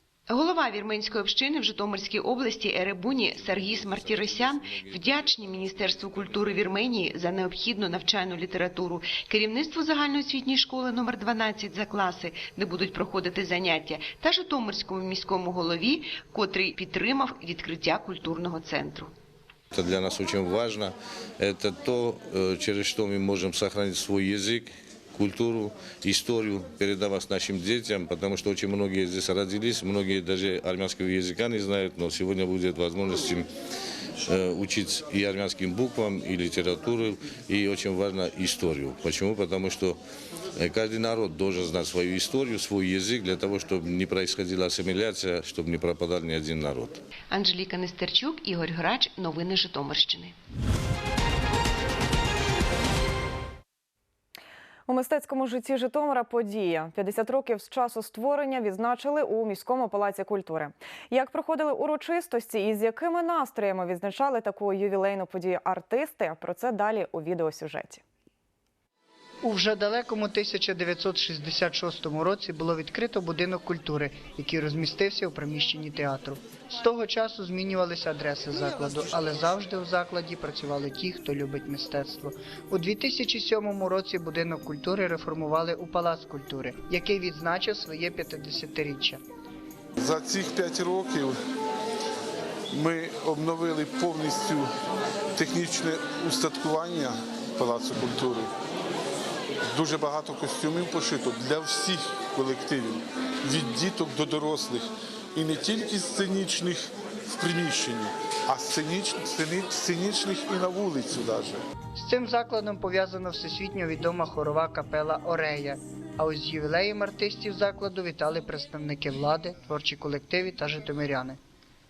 Голова вірменської общини в Житомирській області Еребуні Сергій Смартіросян вдячні міністерству культури Вірменії за необхідну навчальну літературу, керівництву загальноосвітньої школи номер 12 за класи, де будуть проходити заняття, та Житомирському міському голові, котрий підтримав відкриття культурного центру. Це для нас очень важно. Это то, е, через что ми можемо сохранить свій язик культуру, историю передавать нашим детям, потому что очень многие здесь родились, многие даже армянского языка не знают, но сегодня будет возможность им э, учить и армянским буквам, и литературу, и очень важно историю. Почему? Потому что э, каждый народ должен знать свою историю, свой язык, для того, чтобы не происходила ассимиляция, чтобы не пропадал ни один народ. Анжеліка Нестерчук, Ігор Грач, новини Житомирщини. У мистецькому житті Житомира подія 50 років з часу створення відзначили у міському палаці культури. Як проходили урочистості і з якими настроями відзначали таку ювілейну подію артисти? Про це далі у відеосюжеті. У вже далекому 1966 році було відкрито будинок культури, який розмістився у приміщенні театру. З того часу змінювалися адреси закладу, але завжди у закладі працювали ті, хто любить мистецтво. У 2007 році будинок культури реформували у Палац культури, який відзначив своє 50-річчя. За цих п'ять років ми обновили повністю технічне устаткування Палацу культури. Дуже багато костюмів пошито для всіх колективів, від діток до дорослих. І не тільки сценічних в приміщенні, а сценіч- сценічних і на вулицю навіть. З цим закладом пов'язана всесвітньо відома хорова капела Орея. А ось з ювілеєм артистів закладу вітали представники влади, творчі колективи та житомиряни.